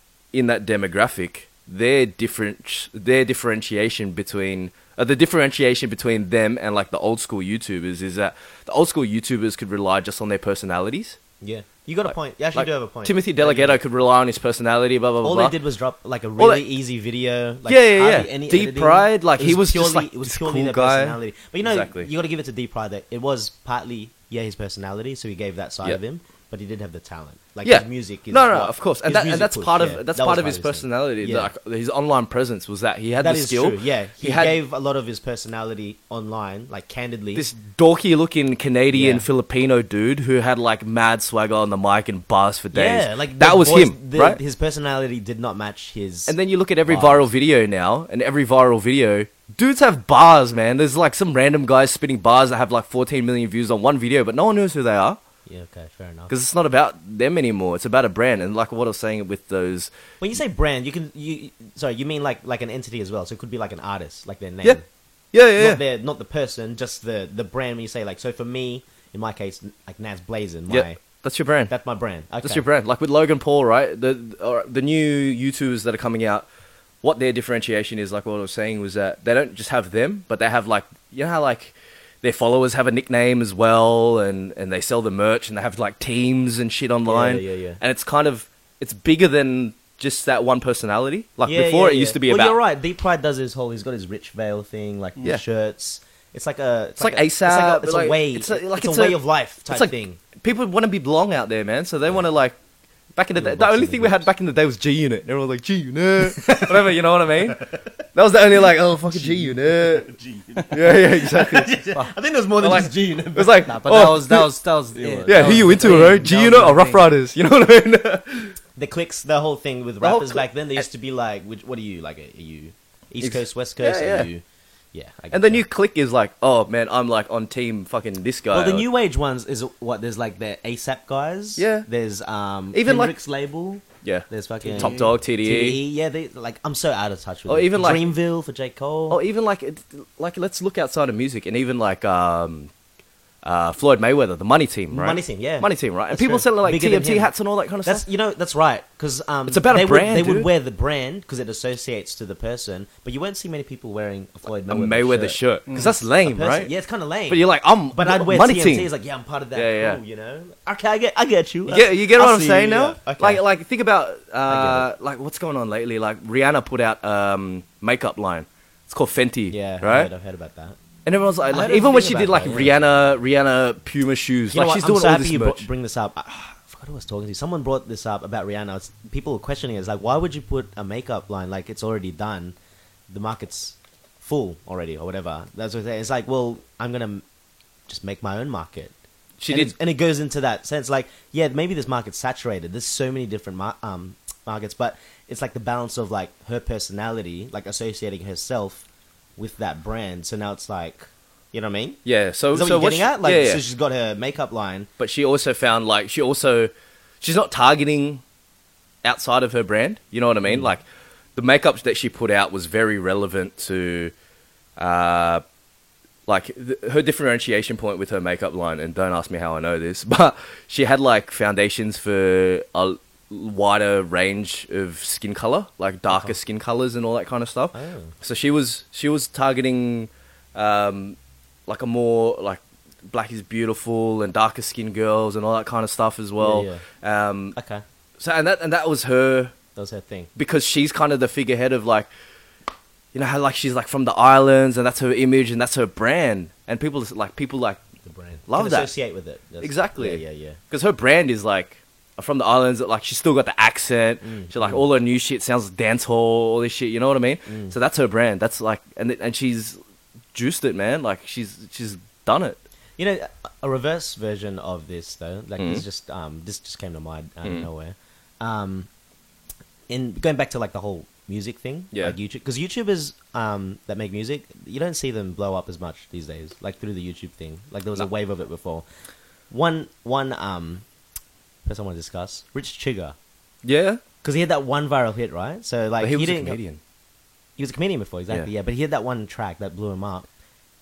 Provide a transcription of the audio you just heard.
in that demographic, their different their differentiation between uh, the differentiation between them and like the old school YouTubers is that the old school YouTubers could rely just on their personalities. Yeah, you got a point. You actually Like, do have a point. Timothy Delgado could rely on his personality, blah blah blah. all blah. they did was drop like a All really they- easy video. Like, Yeah, yeah, yeah. hardly Any Deep editing. Pride, like, he was just, purely, like, it was this purely cool their guy. personality. But you know, Exactly. you got to give it to Deep Pride that it was partly yeah his personality, so he gave that side Yeah. of him, but he did have the talent. Like yeah, his music. Is no, no, what- of course, and, his that, and music that's push, part yeah. of that's That part was of his thing. personality. Yeah. Like, his online presence was that he had That the is skill. true. Yeah, he, had gave a lot of his personality online, like candidly. this dorky looking Canadian Yeah. Filipino dude who had like mad swagger on the mic and bars for days. yeah, like that the was voice- him, the- right? His personality did not match his. And then you look at every Bars. viral video now, and every viral video, dudes have bars, man. There's like some random guys spitting bars that have like 14 million views on one video, but no one knows who they are yeah, okay, fair enough. because it's not about them anymore. It's about a brand, and like what I was saying with those, When you say brand, you can you sorry, you mean like like an entity as well. So it could be like an artist, like their name. yeah, yeah, yeah, yeah. Not their not the person, just the the brand when you say like so for me, in my case, like Naz Blazin, my yeah. That's your brand. that's my brand. Okay. That's your brand. Like with Logan Paul, right? The or the new YouTubers that are coming out, what their differentiation is, like what I was saying, was that they don't just have them, but they have like you know how like their followers have a nickname as well, and and they sell the merch, and they have like teams and shit online. yeah, yeah. And it's kind of it's bigger than just that one personality. Like Yeah, before, yeah, it yeah. used to be well, about. you're right. Deep Pride does his whole. He's got his rich veil thing, like Yeah. shirts. It's like a. It's, like a, It's, like ASAP, a, it's like- a way. It's it's a- a, like it's way a- of life It's type like thing. people want to be belong out there, man. So they want to like. Back in the Yeah, day, the boxing only the thing we had groups. back in the day was G Unit. Everyone was like G Unit, whatever. You know what I mean? That was the only like, oh fucking G Unit. Yeah, yeah, exactly. It I think there's more than Well, just Gene. was like, Nah, but oh, that was that was that was yeah. yeah, that who was you the into, thing. right? That G was Unit the or Rough thing. Riders? You know what I mean? the clicks, the whole thing with The whole rappers click- back then. They used to be like, which, what are you like? Are you East Ex- Coast, West Yeah, Coast? yeah. Are you, yeah. I get and the that. new click is like, oh man, I'm like on team fucking this guy. Well, the or- new age ones is what there's like the ASAP guys. Yeah. There's um Even, even like- Kendrick's label. Yeah. There's fucking Top Dog, TDE. TDE. Yeah, they like I'm so out of touch with. Or it. even, like- Dreamville for J Cole. Or even like, it- like let's look outside of music and even like um, uh, Floyd Mayweather, the Money Team, right? Money Team, yeah. Money Team, right? And That's people true. selling like Bigger than TMT him. hats and all that kind of That's stuff. you know that's right because um, It's about a they brand, Would, they would dude. wear the brand because it associates to the person, but you won't see many people wearing a Floyd A Mayweather, Mm. Mayweather shirt because that's lame, Person- right? Yeah, it's kind of lame. But you're like, I'm but I'd wear Money TMT. Team. It's like yeah, I'm part of that. Yeah, yeah. crew, you know. Okay, I get, I get you. You get, you get I what I'm see saying you, now? yeah. Okay. Like, like think about I uh, like what's going on lately. Like Rihanna put out um makeup line. It's called Fenty. yeah, I right. heard, I've heard about that. And everyone's like, I like don't even when think she about did like that, yeah. Rihanna, Rihanna Puma shoes. You know like what? she's I'm doing so all happy this you br- merch. bring this up. I, I forgot who I was talking to. Someone brought this up about Rihanna. It's, people were questioning it. It's like, why would you put a makeup line like it's already done? The market's full already, or whatever. That's what they- it's like. Well, I'm gonna m- just make my own market. she and did. it's- and it goes into that sense. Like, yeah, maybe this market's saturated. There's so many different mar- um, markets, but it's like the balance of like her personality, like associating herself with that brand. So now it's like, you know what I mean? Yeah. So Is that so what you're getting she, at? Like, yeah, yeah. so she's got her makeup line. but she also found like she also she's not targeting outside of her brand. You know what I mean? Like the makeup that she put out was very relevant to uh like th- her differentiation point with her makeup line and don't ask me how I know this, but she had like foundations for a wider range of skin color, like darker skin colors and all that kind of stuff. Oh. So she was she was targeting um, like a more like black is beautiful and darker skinned girls and all that kind of stuff as well. Yeah, Um, Okay. so and that and that was her That was her thing. because she's kind of the figurehead of like you know how like she's like from the islands and that's her image and that's her brand and people just, like people like The brand. Love Can that. Associate with it. That's- Exactly. Yeah, yeah, yeah. because her brand is like from the islands like she's still got the accent Mm, she like all her new shit sounds dancehall all this shit you know what i mean Mm. so that's her brand that's like and and she's juiced it man like she's she's done it You know, a- a reverse version of this though, like Mm. this just um, this just came to mind out Mm. of nowhere. Um, in going back to like the whole music thing, Yeah. like YouTube, because YouTubers um, that make music, you don't see them blow up as much these days, like through the YouTube thing. Like there was a No. wave of it before. One one um, person I want to discuss, Rich Chigga, yeah because he had that one viral hit, right? So like but he was a didn't- comedian he was a comedian before, exactly. Yeah. Yeah. but he had that one track that blew him up.